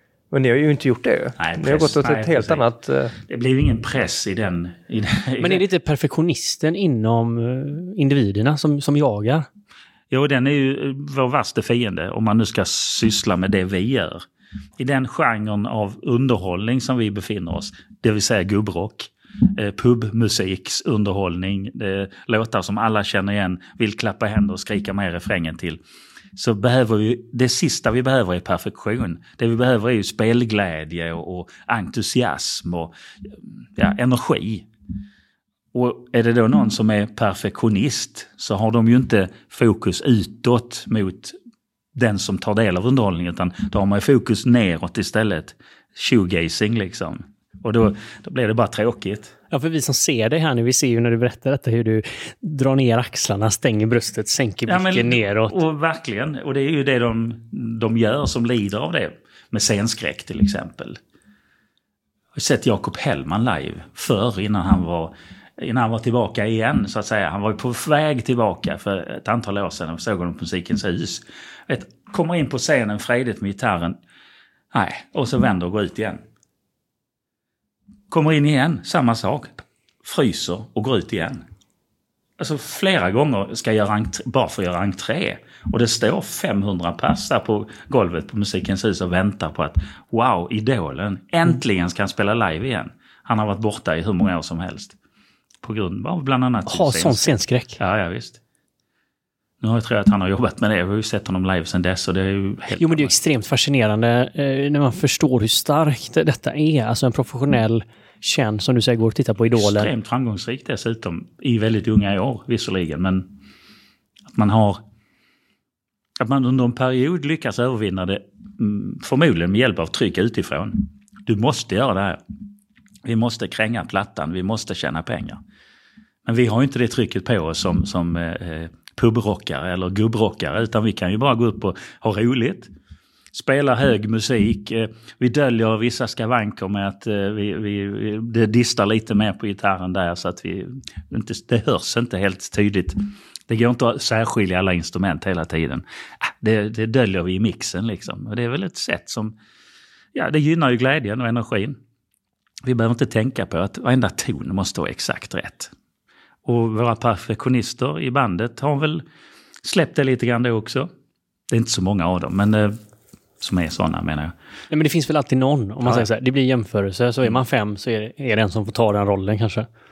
Men ni har ju inte gjort det. Nej, ni har gått åt nej, ett helt precis. annat... Uh... Det blir ju ingen press i den... I den i Men är det inte perfektionisten inom uh, individerna som, som jagar? Jo, den är ju eh, vår värsta fiende om man nu ska syssla med det vi gör. I den genren av underhållning som vi befinner oss, det vill säga gubbrock, eh, pubmusiksunderhållning, eh, låtar som alla känner igen, vill klappa händer och skrika med refrängen till så behöver vi, det sista vi behöver är perfektion. Det vi behöver är ju spelglädje och, och entusiasm och ja, energi. Och är det då någon som är perfektionist så har de ju inte fokus utåt mot den som tar del av underhållningen. Utan då har man ju fokus neråt istället. Shoegazing liksom. Och då, då blir det bara tråkigt. Ja, för vi som ser dig här nu, vi ser ju när du berättar detta hur du drar ner axlarna, stänger bröstet, sänker Ja, blicken men- neråt. Och verkligen. Och det är ju det de, de gör som lider av det. Med scenskräck till exempel. Jag har sett Jakob Hellman live förr innan han var innan han var tillbaka igen så att säga. Han var ju på väg tillbaka för ett antal år sedan och såg honom på Musikens hus. Vet, kommer in på scenen frejdigt med gitarren. Nej, och så vänder och går ut igen. Kommer in igen, samma sak. Fryser och går ut igen. Alltså flera gånger ska jag göra entré, bara för att göra entré. Och det står 500 pers där på golvet på Musikens hus och väntar på att wow, idolen, äntligen ska han spela live igen. Han har varit borta i hur många år som helst. På grund av bland annat... Ha scen- sån scenskräck. Ja, ja visst. Nu har jag tror jag att han har jobbat med det. Jag har ju sett honom live sedan dess och det är ju helt... Jo, men det är extremt fascinerande eh, när man förstår hur starkt detta är. Alltså en professionell känd, som du säger, går och tittar på Idolen. Extremt framgångsrik dessutom. I väldigt unga år visserligen. Men att man har... Att man under en period lyckas övervinna det. mm, Förmodligen med hjälp av tryck utifrån. Du måste göra det här. Vi måste kränga plattan. Vi måste tjäna pengar. Men vi har ju inte det trycket på oss som, som eh, eh, pubrockare eller gubbrockare. Utan vi kan ju bara gå upp och ha roligt. Spela hög musik. Eh, vi döljer vissa skavanker med att eh, vi, vi, det distar lite mer på gitarren där så att vi inte, det hörs inte helt tydligt. Det går inte att särskilja alla instrument hela tiden. Ah, det, det döljer vi i mixen liksom. Och det är väl ett sätt som, ja det gynnar ju glädjen och energin. Vi behöver inte tänka på att varenda ton måste vara exakt rätt. Och våra perfektionister i bandet har väl släppt det lite grann då också. Det är inte så många av dem, men eh, som är sådana menar jag. Nej, men det finns väl alltid någon, om man Ja. säger så här, det blir jämförelse, så är man fem så är det, är det en som får ta den rollen kanske.